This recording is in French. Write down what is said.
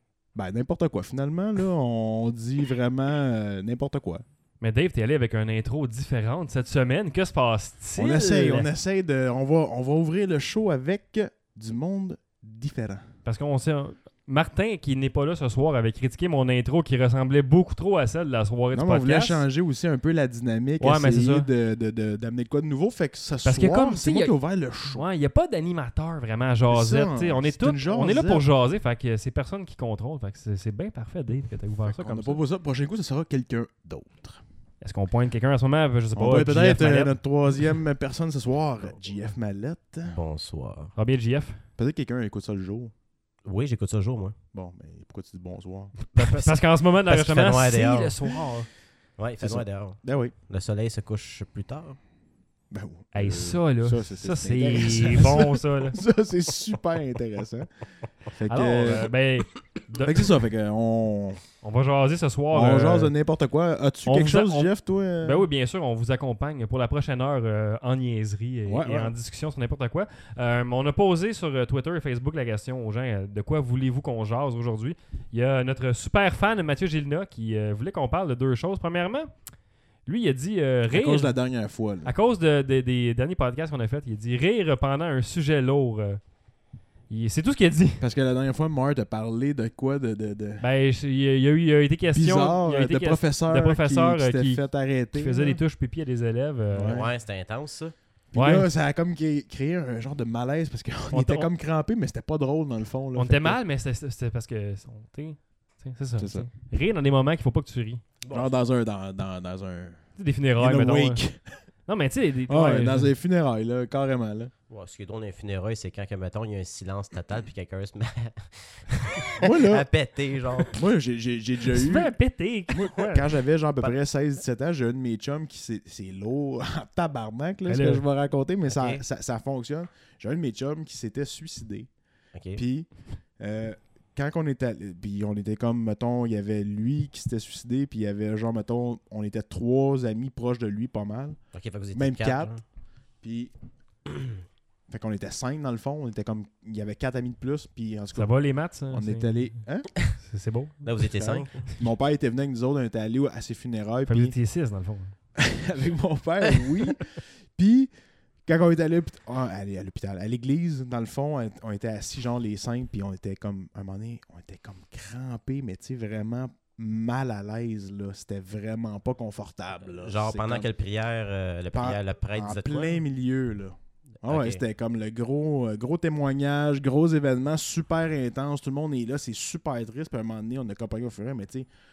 ben n'importe quoi finalement, là, on dit vraiment euh, n'importe quoi. Mais Dave, t'es allé avec une intro différente cette semaine. Que se passe-t-il? On essaye, on essaye de, on va, on va ouvrir le show avec du monde différent. Parce qu'on sait... Martin, qui n'est pas là ce soir, avait critiqué mon intro qui ressemblait beaucoup trop à celle de la soirée Non, du mais on voulait podcast. changer aussi un peu la dynamique, Ouais, mais c'est essayer ça. de- de- de- d'amener de quoi de nouveau. Fait que ce Parce que soir, comme, c'est tu sais, moi y a- qui ai ouvert le show. Ouais, il n'y a pas d'animateur vraiment à C'est jasette. ça, hein. tu sais. on est, c'est tous- une on est là jasette. pour jaser, fait que c'est personne qui contrôle. Fait que c'est c'est bien parfait, Dave, que t'as ouvert on ça n'a comme ça. pas besoin. Prochain coup, ce sera quelqu'un d'autre. Est-ce qu'on pointe quelqu'un à ce moment? Je sais pas. On va JF peut-être euh, Mallette. notre troisième personne ce soir, JF Mallette. Bonsoir. Ah bien, JF. Peut-être que quelqu'un écoute ça le jour. Oui, j'écoute ça le jour, moi. Bon, mais pourquoi tu dis bonsoir? Parce qu'en ce moment, dans Parce qu'il fait l'enregistrement, noir c'est dehors. le soir. Ouais, il C'est fait noir ça. dehors. Ben oui. Le soleil se couche plus tard. Ben oui. Hey, Euh, ça, là. ça, c'est- Ça, c'est c'est intéressant. bon, ça, là. Ça, c'est super intéressant. Fait que, Alors, euh, euh, ben, de- fait que c'est ça. Fait que, euh, on, on va jaser ce soir. on euh, jase de n'importe quoi. As-tu on quelque vous a- chose, on- Jeff, toi? euh? Ben oui, bien sûr, on vous accompagne pour la prochaine heure euh, en niaiserie et, Ouais, et ouais. en discussion sur n'importe quoi. Euh, on a posé sur euh, Twitter et Facebook la question aux gens euh, de quoi voulez-vous qu'on jase aujourd'hui Il y a notre super fan Mathieu Gilna qui euh, voulait qu'on parle de deux choses. Premièrement, lui, il a dit euh, À rire. cause de la dernière fois. là. À cause de- de- des derniers podcasts qu'on a fait, il a dit rire pendant un sujet lourd. Euh, il- C'est tout ce qu'il a dit. Parce que la dernière fois, Mart a parlé de quoi de, de, de Ben, je- il y a, il y a eu, il y a été question bizarre, il y a euh, été de que- professeur, de professeur, qui, euh, s'était qui- fait arrêter. qui faisait là. des touches pipi à des élèves. euh, Ouais. Ouais, c'était intense, ça. Puis Ouais. là, ça a comme cré- créé un genre de malaise parce qu'on On était t- comme crampés, mais c'était pas drôle dans le fond. là. On Fait était que, mal, mais c'était- c'était parce que. on- t'sais, t'sais, C'est ça. C'est t'sais. ça. Rire dans des moments qu'il faut pas que tu ris. Genre dans un. Dans, dans, dans un. T'sais, des in funérailles, a mettons. hein. wake. Non, mais tu sais, des- Ah, ouais, dans je- un funérailles, là, carrément. Là. Ouais, ce qui est drôle d'un funérail, c'est quand, que, mettons, il y a un silence total, puis quelqu'un se met Moi, à là, péter, genre. moi, j'ai j'ai- j'ai déjà Tu eu. te fais péter. Moi, quoi? quand j'avais genre à peu près 16-17 ans, j'ai un de mes chums qui c'est- c'est lourd en tabarnak, là, Mais ce là- que je vais raconter, mais ça, Ok. ça, ça fonctionne. J'ai un de mes chums qui s'était suicidé. OK. Puis, euh, quand on était. allé- Puis, on était comme, mettons, il y avait lui qui s'était suicidé, puis il y avait, genre, mettons, on était trois amis proches de lui, pas mal. OK, fait que vous étiez Même quatre. quatre. Puis. fait qu'on était cinq, dans le fond. On était comme. Il y avait quatre amis de plus, puis en tout Ça cas. va, les maths? ça? On C'est- est allé. Hein? c'est- C'est beau. genre. Là, vous étiez cinq. Mon père était venu avec nous autres, on était allé à ses funérailles. Fait que vous Puis étiez 6 dans le fond. avec mon père, oui. Puis, quand on était allé à l'hôpit- ah, allé à l'hôpital, à l'église, dans le fond, on- on était assis, genre les cinq, puis on était comme, à un moment donné, on était comme crampés, mais tu sais, vraiment mal à l'aise, là. C'était vraiment pas confortable, là. Genre, Ah, C'est pendant comme quelle prière, euh, le, Pen- prière le prêtre En disait de quoi? plein milieu, là. Ah ouais, Ok. c'était comme le gros, euh, gros témoignage, gros événement, super intense. Tout le monde est là, c'est super triste. Puis à un moment donné, on a compagné au fur et à mesure, mais tu sais,